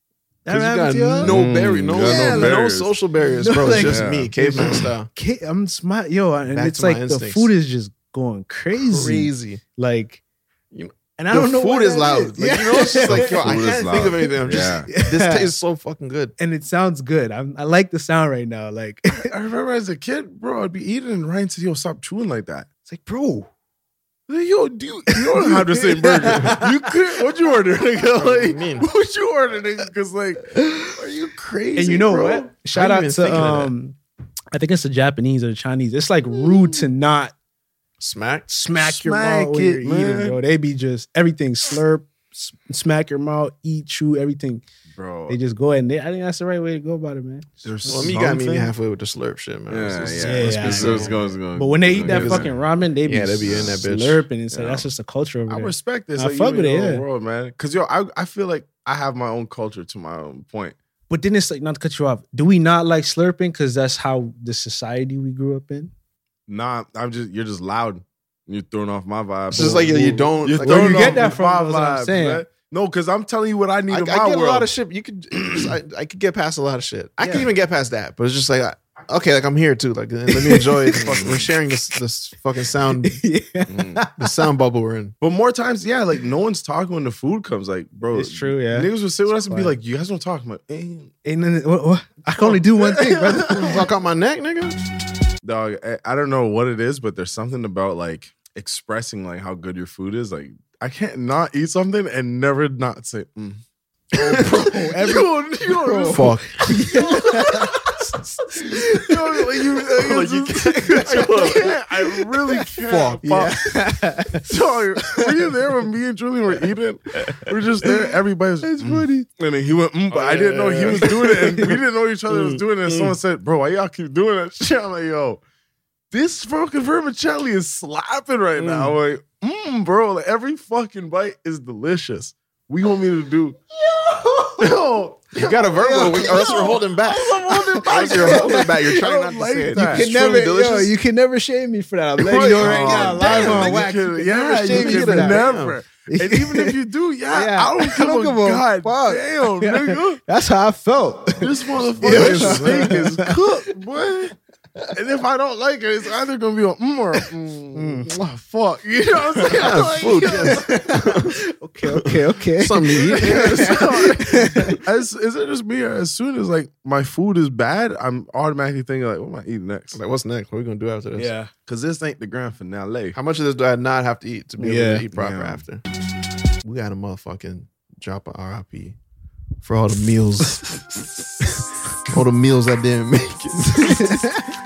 That 'Cause you happened got to y'all? no Mm, barrier, no, you got no yeah, no, barriers. social barriers, No, bro. like- it's just Yeah. me, caveman style. Ki- I'm smart, yo, and Back it's to my like the instincts. food is just going crazy, Crazy. like, You know, and I don't know. the why food is that loud. is. Like, Yeah. You know, it's just like yo, I Food is can't think loud. of anything. I'm just Yeah. this tastes so fucking good. and it sounds good. I'm, I like the sound right now. Like it's I remember as a kid, bro, I'd be eating and Ryan said, "Yo, stop chewing like that." like, bro, Yo, do you, you don't know how to say burger. You could what'd you order, nigga? Like, what'd you order, nigga? Because like, are you crazy? and you know bro? what? Shout How you out even to thinking of that? um, I think it's the Japanese or the Chinese. It's like rude to not smack. smack, your Smack mouth when you're it, man. eating, bro. They be just everything slurp, s- smack your mouth, eat, chew, everything. bro. They just go ahead and they, I think that's the right way to go about it, man. There's Well, me got me something- halfway with the slurp shit, man. It's Yeah, just- yeah. Yeah, Let's I be- know. let's go, let's go. But when they eat that Let's go. fucking ramen, they be, Yeah, they be in that bitch. slurping and so Yeah. that's just a culture over I there. respect this. I I like, fuck fuck with it, yeah. world, man. Cause yo, I, I feel like I have my own culture to my own point. But then it's like not to cut you off. Do we not like slurping because that's how the society we grew up in? Nah, I'm just you're just loud. You're throwing off my vibe. It's just like yo, you don't. You're like, throwing you get off that from my is what I'm vibes, saying. man. No, because I'm telling you what I need I, I in get my world. a lot of shit. You could, I, I could get past a lot of shit. I can even get past that, but it's just like, I- okay, like I'm here too. Like, let me enjoy. it. Fuck, we're sharing this this fucking sound, yeah, the sound bubble we're in. But more times, yeah, like no one's talking when the food comes. Like, bro, It's true, yeah. Niggas would sit with us and be quiet. like, "You guys don't talk." I'm like, "Eh, and then what, what? I can only do one thing, brother. Fuck out my neck, nigga. dog, I, I don't know what it is, but there's something about like expressing like how good your food is. Like, I can't not eat something and never not say, mm. every- you don't, you don't know. Fuck. Yo, like, you, like, it's just- I, can't, I really can't. Yeah. Dog, were you there when me and Julian were eating? We are just there. Everybody was. It's funny. And then he went, mm, but I didn't know he was doing it, and we didn't know each Mm, other was doing it. And someone said, "Bro, why y'all keep doing that shit?" I'm like, "Yo, this fucking vermicelli is slapping right now." I'm like, mm, bro, like, every fucking bite is delicious. We want me to do. Yo, You got a verbal, or else you're holding back. Unless you're holding back. You're I trying not don't to like say it. that. It's can truly never, yo, delicious. you can never shame me for that. I'm letting you know right now, Oh, live damn, on nigga, wax. You could- can yeah, never shame you me for could that. never. and even if you do, yeah, Yeah, I don't give a god damn, nigga. That's how I felt. This motherfucking steak is cooked, boy. And if I don't like it, it's either gonna be a mm or a mm. Mwah, fuck. You know what I'm saying? I'm like, food, yo. okay, okay, okay. Something to eat. Yeah, so, as is it just me? or As soon as like my food is bad, I'm automatically thinking like, what am I eating next? Like, what's next? What are we gonna do after this? Cause this ain't the grand finale. How much of this do I not have to eat to be able Yeah. to eat proper Yeah. after? We got a motherfucking drop a RIP for all the meals, all the meals I didn't make it.